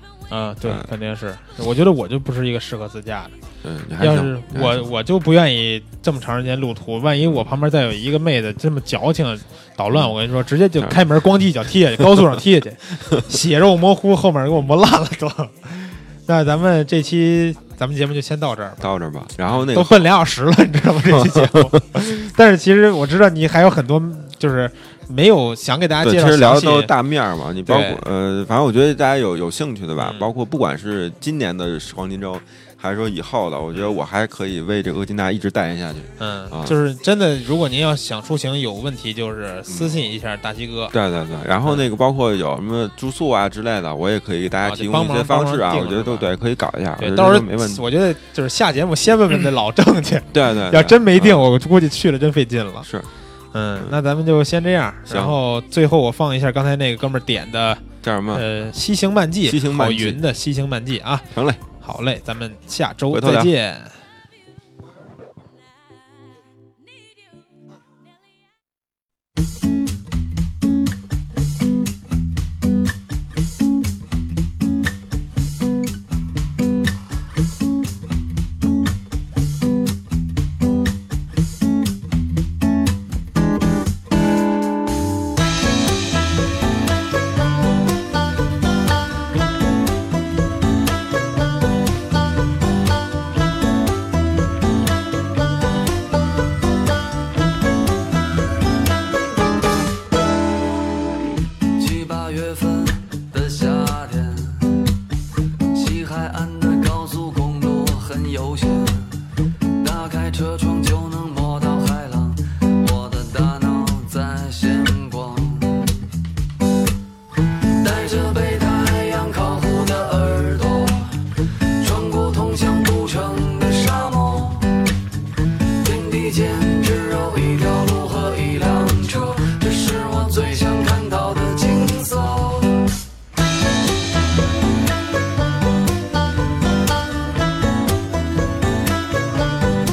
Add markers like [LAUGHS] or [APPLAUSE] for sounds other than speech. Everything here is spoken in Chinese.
啊，对嗯，肯定是。我觉得我就不是一个适合自驾的，对，嗯你还要行是你还我行我就不愿意这么长时间路途，万一我旁边再有一个妹子这么矫情捣乱，我跟你说，直接嗯就开门咣叽一脚踢下去，高速上踢下去，血肉模糊，后面给我磨烂了都。 [LAUGHS] 那咱们这期咱们节目就先到这儿吧，到这儿吧，然后那都个奔两小时了，你知道吗？这期节目。 [LAUGHS] 但是其实我知道你还有很多就是没有想给大家对，介其绍实聊详的细都是大面儿嘛，你包括对呃，反正我觉得大家有有兴趣的吧，嗯包括不管是今年的黄金周，还是说以后的，我觉得我还可以为这个厄金娜一直代言下去。嗯啊，就是真的，如果您要想出行有问题，就是嗯私信一下大西哥。对对对，然后那个包括有什么住宿啊之类的，我也可以给大啊家就提供一帮些忙方式帮啊，忙我觉得定都了是吧对，可以搞一下，我觉对，得到时嗯都没问候题。我觉得就是下节目先问问这老郑去，对对，对要真没定，嗯我估计去了真费劲了。是嗯，那咱们就先这样，行然后最后我放一下刚才那个哥们儿点的叫什么？呃《西行漫记》，嗯西行漫记郝云的《西行漫记》啊。成嘞。好嘞，咱们下周回头再聊见。七八月份的夏天，西海岸的高速公路很悠闲，打开车窗就能摸到海浪，我的大脑在闲逛。带着被太阳烤糊的耳朵，穿过通向古城的沙漠，天地间只有一条路和一辆车，这是我最想看到的景色。